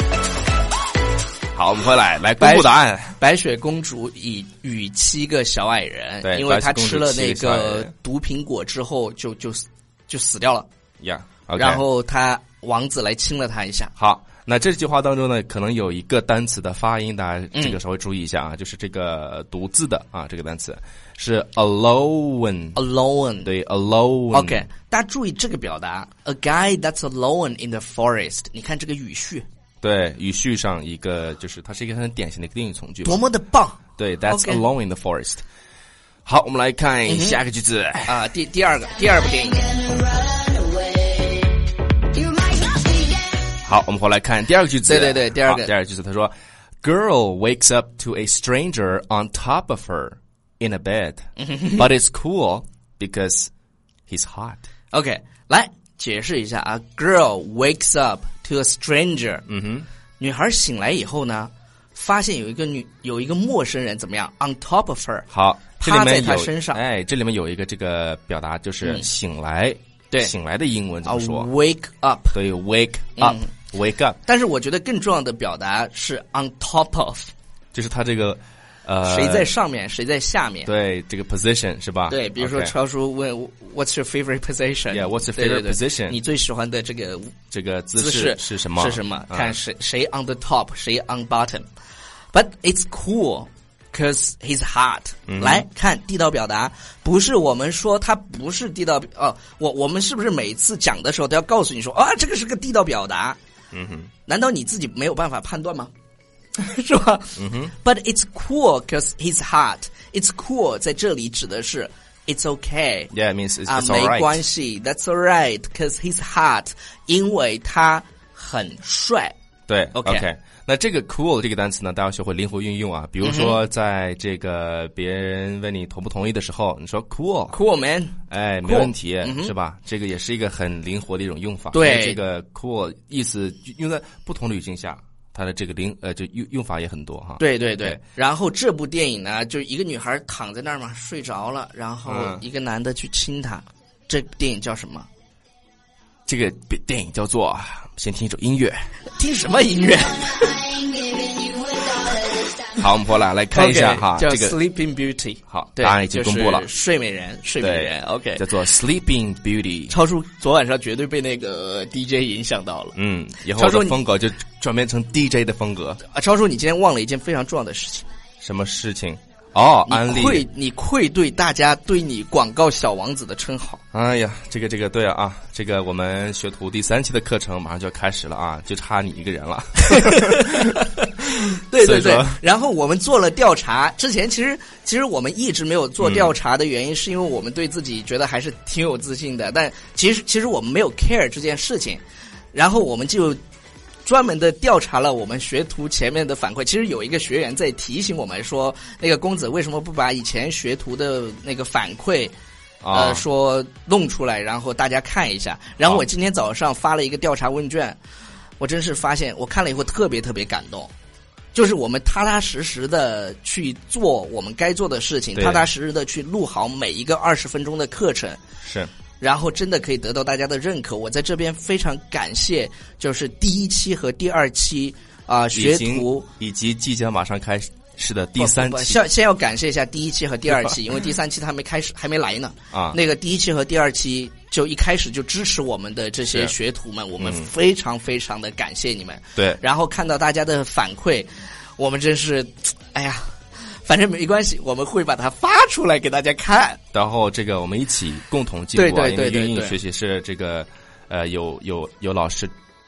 好，我们回来来公布答案。白雪公主与与七个小矮人，对因为她白雪公主吃了那七个小矮个人毒苹果之后就就就死掉了，呀，OK，然后她王子来亲了她一下。好，那这句话当中呢，可能有一个单词的发音，大家嗯这个稍微注意一下啊，就是这个独自的啊，这个单词是 alone， Alone，对 alone。 ，OK，大家注意这个表达，a guy that's alone in the forest。你看这个语序对，语序上一个就是它是一个很典型的一个定语从句嘛。多么的棒对，That's OK 嗯 alone in the forest。好，我们来看下一个句子。啊、第第二个第二部电影 Gonna run away. You might not be dead. 好，我们回来看第二个句子。对对对第二个好第二个句子，他说 girl wakes up to a stranger on top of her in a bed, but it's cool because he's hot. OK，来解释一下啊，girl wakes up to a stranger。嗯哼，女孩醒来以后呢，发现有一个女有一个陌生人怎么样，on top of her。好，这趴里面在他有身上嗯哎，这里面有一个这个表达就是醒来，对醒来的英文怎啊嗯么说？ ，wake up。所以 wake up，wake up 但是我觉得更重要的表达是 on top of，就是它这个呃，谁在上面，谁在下面。对这个 position 是吧？对，比如说 OK 超叔问 What's your favorite position？ Yeah, what's your 对对 favorite 对 position？你最喜欢的这个这个姿姿势是什么？是什么？嗯啊看谁谁 on the top，谁 on bottom。But it's cool. Cause he's hot，、来看地道表达，不是我们说它不是地道哦，我我们是不是每次讲的时候都要告诉你说啊，这个是个地道表达？嗯哼，难道你自己没有办法判断吗？ 是吧？嗯哼。But it's cool, cause he's hot. It's cool 在这里指的是 it's okay， Yeah, it means it's, 啊， it's 没 alright. 关系，That's alright，cause he's hot，因为他很帅。对 OK 那这个 cool 这个单词呢，大家要学会灵活运用啊。比如说，在这个别人问你同不同意的时候，你说 cool， Cool man，哎，没问题，是吧？这个也是一个很灵活的一种用法。对所以这个 cool 意思用在不同的语境下，它的这个灵呃，就用用法也很多哈。对对对对。然后这部电影呢，就一个女孩躺在那儿嘛，睡着了，然后嗯一个男的去亲她。这部电影叫什么？这个电影叫做，先听一首音乐。听什么音 乐？ I ain't giving you a dollar this time. 好，我们回来来看一下 OK，哈，叫这《个 Sleeping Beauty》。好对，答案已经公布了就是睡美人，睡美对人。OK，叫做 Sleeping Beauty。超叔昨晚上绝对被那个 DJ 影响到了。嗯，以后超我叔的你风格就转变成 DJ 的风格。啊，超叔，你今天忘了一件非常重要的事情。什么事情？哦，安你利。愧你愧对大家对你广告小王子的称号。哎呀，这个这个对啊啊，这个我们学徒第三期的课程马上就要开始了啊，就差你一个人 了。 对所对以对说，然后我们做了调查，之前其实其实我们一直没有做调查的原因，是因为我们对自己觉得还是挺有自信的，但其实其实我们没有 care 这件事情，然后我们就专门的调查了我们学徒前面的反馈。其实有一个学员在提醒我们说，那个公子为什么不把以前学徒的那个反馈啊、呃，说弄出来，然后大家看一下。然后好我今天早上发了一个调查问卷，我真是发现我看了以后特别特别感动，就是我们踏踏实实的去做我们该做的事情，对踏踏实实的去录好每一个二十分钟的课程，是然后真的可以得到大家的认可。我在这边非常感谢，就是第一期和第二期啊、学已经徒。以及即将马上开始的第不三不期先先要感谢一下第一期和第二 期，因为第三期他还没开始，还没来呢。啊那个第一期和第二期就一开始就支持我们的这些是嗯学徒们，我们非常非常的感谢你们。对然后看到大家的反馈，我们真是，哎呀，反正没关系，我们会把它发出来给大家看。然后这个我们一起共同进步啊，对对对因为对运对营学习是这个呃有有有老师